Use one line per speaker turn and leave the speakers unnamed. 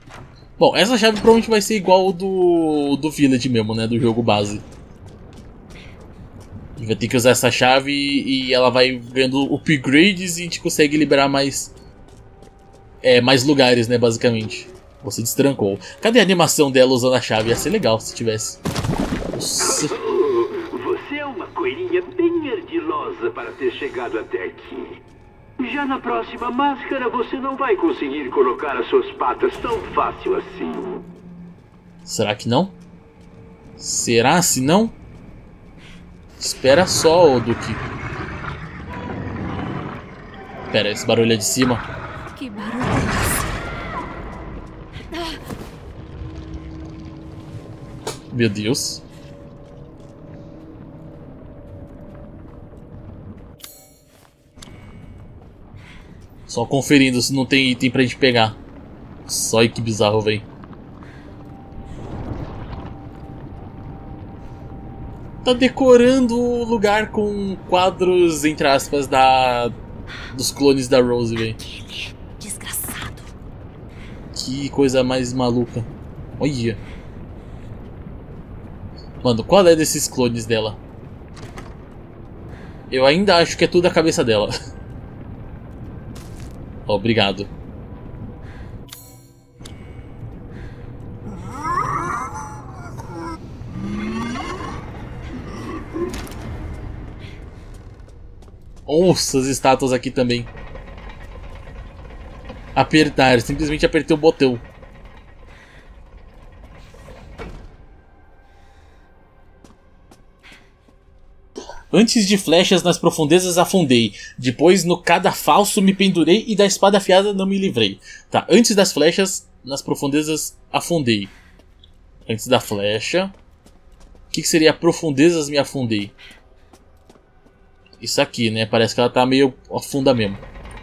Bom, essa chave provavelmente vai ser igual do, do Village mesmo, né? Do jogo base. A gente vai ter que usar essa chave e, e ela vai ganhando upgrades e a gente consegue liberar mais é, mais lugares, né, basicamente. Você destrancou. Cadê a animação dela usando a chave? Ia ser legal se tivesse. Nossa.
Ter chegado até aqui. Já na próxima máscara, você não vai conseguir colocar as suas patas tão fácil assim.
Será que não? Será se não? Espera só, ô Duque. Pera, esse barulho é de cima.
Que barulho é esse?
Meu Deus. Só conferindo se não tem item pra gente pegar. Só que bizarro, velho. Tá decorando o lugar com quadros, entre aspas, da dos clones da Rose, velho.
Desgraçado.
Que coisa mais maluca. Olha. Mano, qual é desses clones dela? Eu ainda acho que é tudo a cabeça dela. Obrigado. Nossa, as estátuas aqui também. Apertar, simplesmente apertei o botão. Antes de flechas nas profundezas afundei. Depois no cadafalso me pendurei e da espada afiada não me livrei. Tá, antes das flechas nas profundezas afundei. Antes da flecha. O que, que seria profundezas me afundei? Isso aqui, né? Parece que ela tá meio afunda mesmo.